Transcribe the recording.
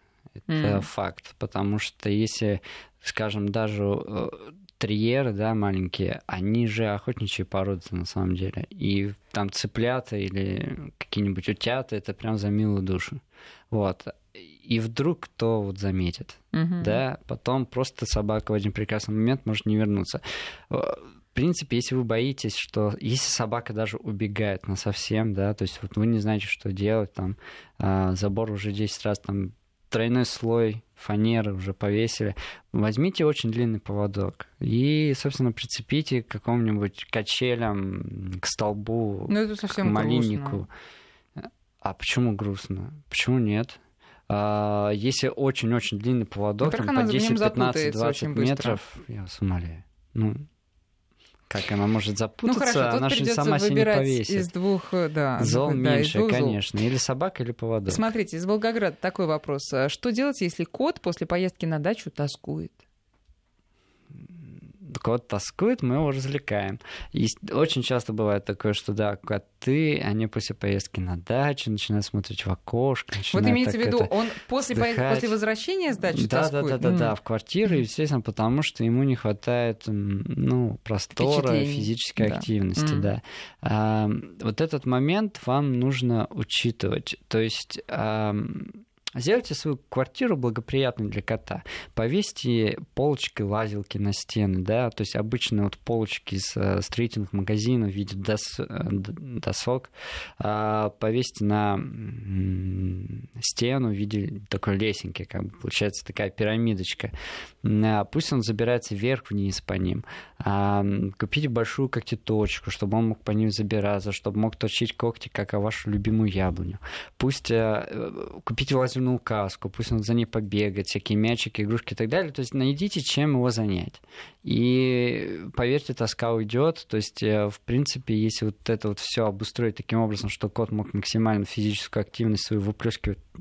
Это факт. Потому что если, скажем, даже э, терьеры, да, маленькие, они же охотничьи породы на самом деле. И там цыплята или какие-нибудь утята, это прям за милую душу. Вот. И вдруг кто вот заметит, Мгм. да, потом просто собака в один прекрасный момент может не вернуться. Э, В принципе, если вы боитесь, что если собака даже убегает на совсем, да, то есть вот вы не знаете, что делать, там а, забор уже 10 раз там тройной слой фанеры уже повесили, возьмите очень длинный поводок и, собственно, прицепите к какому-нибудь качелям, к столбу, Ну, это к совсем малиннику. А почему грустно? Почему нет? А, если очень-очень длинный поводок, Во-первых, там, по в нем 10, 15, запутается 20 очень быстро. метров, я вас умоляю. Ну, как она может Ну запутаться, хорошо, тут она же сама себе не повесит. из двух, э, да, Зол да, меньше, двух зол. конечно. Или собака, или поводок. Смотрите, из Волгограда такой вопрос. А Что делать, если кот после поездки на дачу тоскует? Кот тоскует, мы его развлекаем. И очень часто бывает такое, что да, коты, они после поездки на дачу начинают смотреть в окошко. Вот имеется в виду, он после, вздыхать. после возвращения с дачи да, да, тоскует? да, да, М. да, в квартиру, естественно, потому что ему не хватает ну, простора, физической Да. активности, Мгм. да. А, вот этот момент вам нужно учитывать. То есть ам, Сделайте свою квартиру благоприятной для кота. Повесьте полочки, лазилки на стены, да, то есть обычно вот полочки из э, строительных магазинов в виде дос- э, досок. А, Повесьте на стену в виде такой лесенки, как бы получается такая пирамидочка. А, Пусть он забирается вверх-вниз по ним. А, Купите большую когтеточку, чтобы он мог по ним забираться, чтобы мог точить когти, как о вашу любимую яблоню. Пусть э, купите лазерную каску, пусть он за ней побегает, всякие мячики, игрушки и так далее. То есть найдите, чем его занять. И поверьте, тоска уйдет. То есть, э, в принципе, если вот это вот все обустроить таким образом, что кот мог максимально физическую активность свою выплескивать